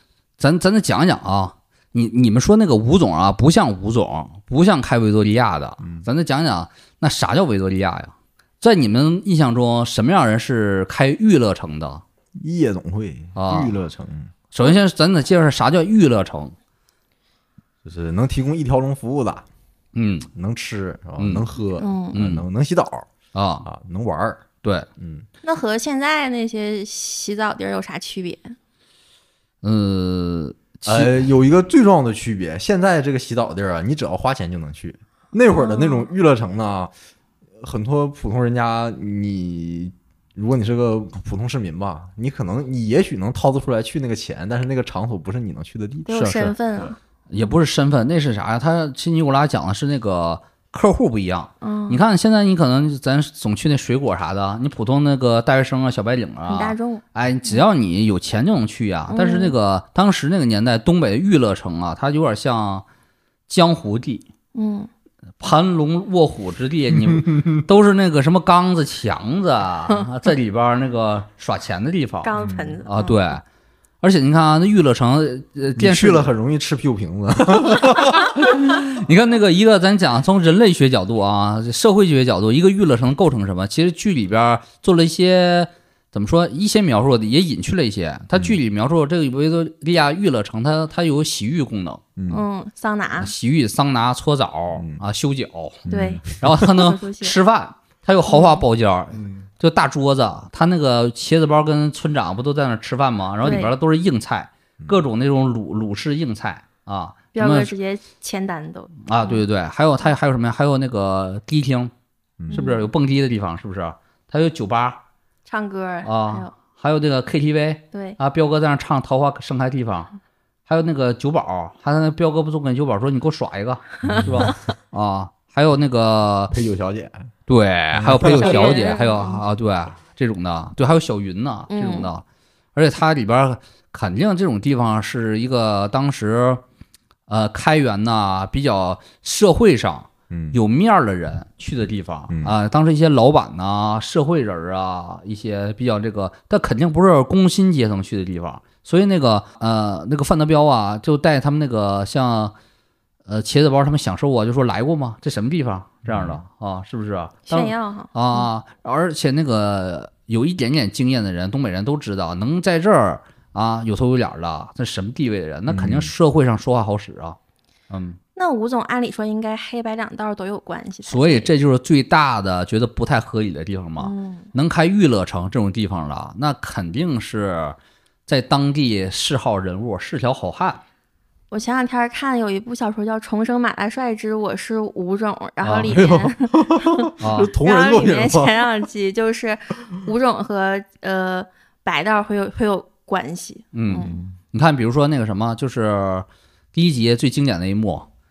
咱咱再讲一讲啊，你你们说那个吴总啊，不像吴总，不像开维多利亚的，咱再讲讲那啥叫维多利亚呀？在你们印象中，什么样人是开娱乐城的？夜总会啊、娱乐城，首先，咱得介绍啥叫娱乐城。就是能提供一条龙服务的，嗯能吃是吧？嗯能喝，啊嗯嗯能能洗澡啊，啊，能玩儿，对，嗯，那和现在那些洗澡地儿有啥区别？呃，其呃，有一个最重要的区别，现在这个洗澡地儿啊，你只要花钱就能去。那会儿的那啊种娱乐城呢，很多普通人家，你如果你是个普通市民吧，你可能你也许能掏得出来去那个钱，但是那个场所不是你能去的地。得有是是身份啊，也不是身份，那是啥呀？他新尼古拉讲的是那个客户不一样。嗯，你看现在你可能咱总去那水果啥的，你普通那个大学生啊、小白领很大嗯啊，众，哎，只要你有钱就能去呀、但是那个当时那个年代，东北玉乐城啊，它有点像江湖地。嗯，盘龙卧虎之 地，你都是那个什么缸子、强子啊，在里边儿那个耍钱的地方钢盆子啊，，对。而且你看啊，那玉乐城呃你电视去了很容易吃屁股瓶子。你看那个一个，咱讲从人类学角度啊，社会学角度，一个娱乐城构成什么？其实剧里边儿做了一些怎么说，一些描述的也隐去了一些。它剧里描述这个维多利亚娱乐城，它它有洗浴功能，嗯，嗯，桑 拿，洗浴、桑拿、搓澡嗯啊、修脚，对，然后它 能做出去吃饭，它有豪华包间儿嗯，就大桌子，它那个茄子包跟村长不都在那儿吃饭吗？然后里边儿都是硬菜，嗯各种那种鲁鲁式硬菜啊。彪什么哥直接签单都，啊，对对对，还有它还有什么呀？还有那个迪厅，嗯是嗯不是有蹦迪的地方？是不是？它有酒吧唱歌儿还有啊，还有这个 KTV 对，啊，彪哥在那唱《桃花盛开》地方，还有那个酒保，还有那彪哥不总跟酒保说你给我耍 一个，是吧？啊，还有那个陪酒小姐，对，还有配有小小云姐，还有嗯啊，对这种的，对，还有小云呐，这嗯种的，而且它里边儿肯定这种地方是一个当时呃开源呐，比较社会上嗯，有面儿的人去的地方嗯啊、当时一些老板呐、社会人儿啊，一些比较这个，但肯定不是工薪阶层去的地方。所以那个呃，那个范德彪啊，就带他们那个像呃茄子包他们享受啊，就说来过吗？这什么地方？这样的、嗯啊，是不是？当炫耀哈，啊，而且那个有一点点经验的人，东北人都知道，能在这儿啊有头有脸儿的，那什么地位的人，那肯定嗯社会上说话好使啊。嗯，那吴总按理说应该黑白两道都有关系才对，所以这啊就是最大的觉得不太合理的地方嘛。嗯能开娱乐城这种地方了，那肯定是在当地是号人物，是条好汉。我前两天看有一部小说叫《重生马大帅之我是吴总》，然后啊里哎呦面、啊这同然人后作里品面前吗？两集就是吴总和呃白道会有会有关系，嗯，你看，比如说那个什么，就是第一集最经典的一幕，